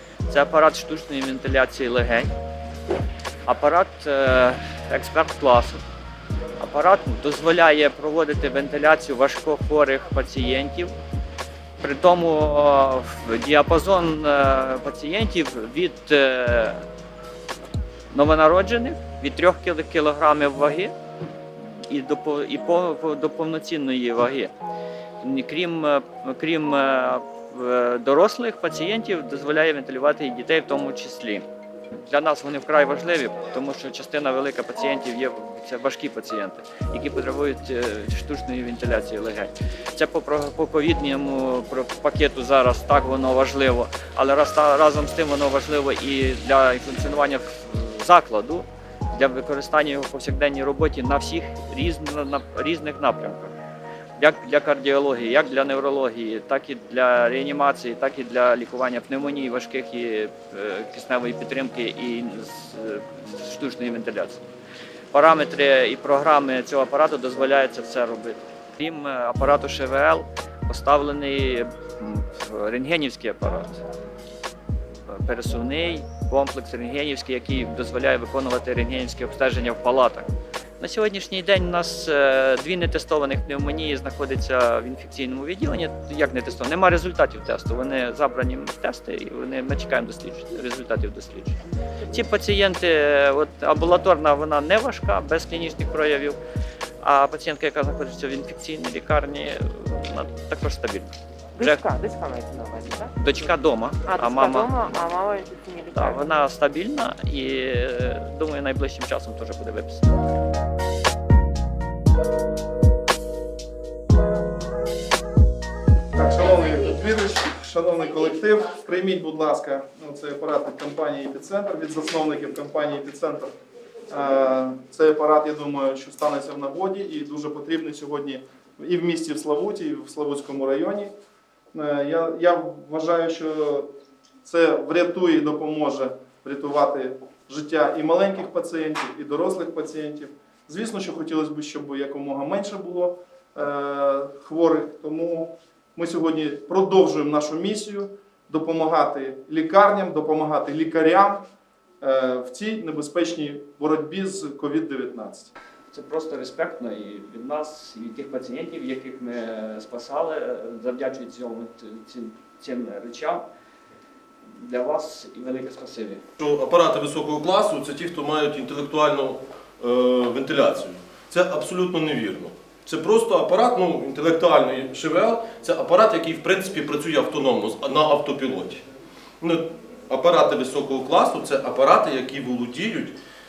Це апарат штучної вентиляції легень, апарат е, експерт класу. Апарат дозволяє проводити вентиляцію важкохворих пацієнтів. При тому діапазон пацієнтів від новонароджених від 3 кг ваги і до, і по, до повноцінної ваги. Крім, е, крім е, дорослих пацієнтів, дозволяє вентилювати і дітей в тому числі. Для нас вони вкрай важливі, тому що частина велика пацієнтів є це важкі пацієнти, які потребують е, штучної вентиляції легень. Це по, по ковідному пакету зараз так воно важливо, але раз, разом з тим воно важливо і для функціонування закладу, для використання його в повсякденній роботі на всіх різних напрямках. Як для кардіології, як для неврології, так і для реанімації, так і для лікування пневмонії, важких і е, кисневої підтримки і е, штучної вентиляції. Параметри і програми цього апарату дозволяють це все робити. Крім е, апарату ШВЛ, поставлений рентгенівський апарат, пересувний комплекс рентгенівський, який дозволяє виконувати рентгенівське обстеження в палатах. На сьогоднішній день у нас е, дві нетестованих пневмонії знаходяться в інфекційному відділенні. Як не тестовані? Нема результатів тесту. Вони забрані тести, і вони ми чекаємо досліджень, результатів досліджень. Ці пацієнти, е, от амбулаторна, вона не важка, без клінічних проявів. А пацієнтка, яка знаходиться в інфекційній лікарні, вона також стабільна. Вже Дочка, дочка мається на увазі, так? дочка вдома, А, дочка мама вдома, а мама та, лікарні. вона стабільна і е, думаю, найближчим часом теж буде виписана. Так, шановний відвідувач, шановний колектив, прийміть, будь ласка, ну, цей апарат від компанії «Епіцентр», від засновників компанії «Епіцентр». Е, Цей апарат, я думаю, що станеться в нагоді і дуже потрібний сьогодні і в місті в Славуті, і в Славутському районі. Е, Я, я вважаю, що це врятує і допоможе врятувати життя і маленьких пацієнтів, і дорослих пацієнтів. Звісно, що хотілося б, щоб якомога менше було е, хворих, тому ми сьогодні продовжуємо нашу місію допомагати лікарням, допомагати лікарям е, в цій небезпечній боротьбі з COVID-19. Це просто респектно і від нас, і тих пацієнтів, яких ми спасали, е, завдячують цим, цим речам. Для вас і велике спасибі. що апарати високого класу це ті, хто мають інтелектуальну е, вентиляцію. Це абсолютно невірно. Це просто апарат, ну, інтелектуальний ШВЛ, це апарат, який в принципі працює автономно на автопілоті. Ну, апарати високого класу це апарати, які володіють